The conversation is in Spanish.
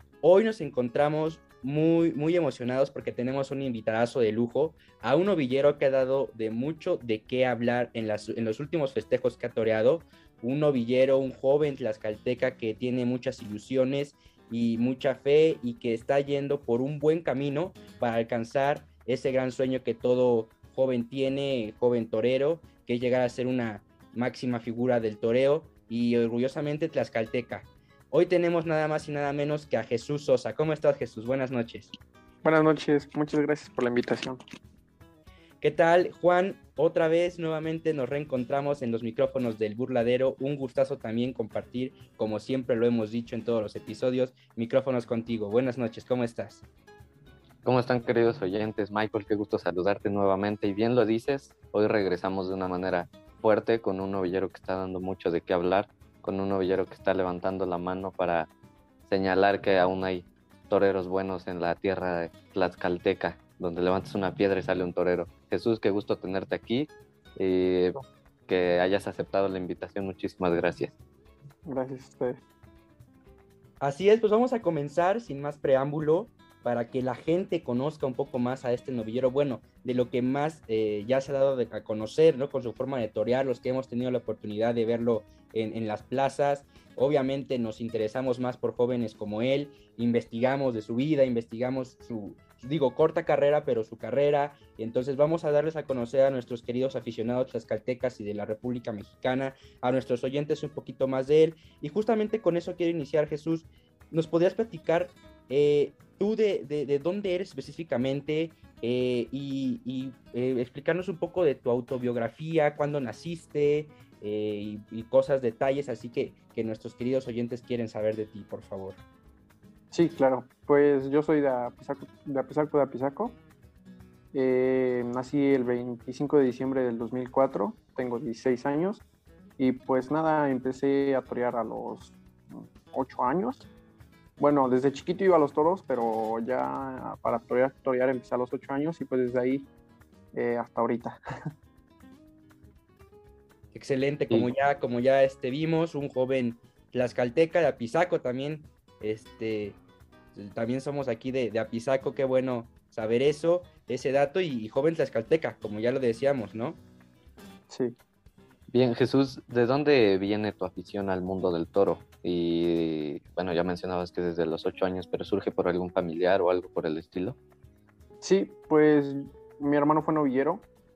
Hoy nos encontramos muy, muy emocionados porque tenemos un invitadazo de lujo, a un novillero que ha dado de mucho de qué hablar en, las, en los últimos festejos que ha toreado. Un novillero, un joven tlaxcalteca que tiene muchas ilusiones y mucha fe y que está yendo por un buen camino para alcanzar ese gran sueño que todo joven tiene, joven torero, que llegar a ser una máxima figura del toreo y orgullosamente tlaxcalteca. Hoy tenemos nada más y nada menos que a Jesús Sosa. ¿Cómo estás, Jesús? Buenas noches. Buenas noches, muchas gracias por la invitación. ¿Qué tal, Juan? Otra vez nuevamente nos reencontramos en los micrófonos del burladero. Un gustazo también compartir, como siempre lo hemos dicho en todos los episodios, micrófonos contigo. Buenas noches, ¿cómo estás? ¿Cómo están queridos oyentes? Michael, qué gusto saludarte nuevamente. Y bien lo dices, hoy regresamos de una manera fuerte con un novillero que está dando mucho de qué hablar con un novillero que está levantando la mano para señalar que aún hay toreros buenos en la tierra de Tlaxcalteca, donde levantas una piedra y sale un torero. Jesús, qué gusto tenerte aquí y que hayas aceptado la invitación. Muchísimas gracias. Gracias a ustedes. Así es, pues vamos a comenzar sin más preámbulo para que la gente conozca un poco más a este novillero, bueno, de lo que más eh, ya se ha dado a conocer, ¿no? Con su forma de torear, los que hemos tenido la oportunidad de verlo en, las plazas. Obviamente nos interesamos más por jóvenes como él, investigamos de su vida, investigamos su, digo, corta carrera, pero su carrera. Entonces vamos a darles a conocer a nuestros queridos aficionados tlaxcaltecas y de la República Mexicana, a nuestros oyentes un poquito más de él. Y justamente con eso quiero iniciar, Jesús. ¿Nos podrías platicar eh, tú de, dónde eres específicamente eh, y, eh, explicarnos un poco de tu autobiografía, cuándo naciste eh, y, cosas, detalles, así que, que nuestros queridos oyentes quieren saber de ti, por favor. Sí, claro. Pues yo soy de Apizaco de, Apizaco, de nací el 25 de diciembre del 2004, tengo 16 años y pues nada, empecé a torear a los 8 años bueno, desde chiquito iba a los toros, pero ya para torear, torear empecé a los ocho años y pues desde ahí eh, hasta ahorita. Excelente, como ya, como ya este, vimos, un joven tlaxcalteca de Apizaco también, este, también somos aquí de, de Apizaco, qué bueno saber eso, ese dato, y, y joven tlaxcalteca, como ya lo decíamos, ¿no? Sí. Bien, Jesús, ¿de dónde viene tu afición al mundo del toro? Y bueno, ya mencionabas que desde los ocho años, pero surge por algún familiar o algo por el estilo. Sí, pues mi hermano fue novillero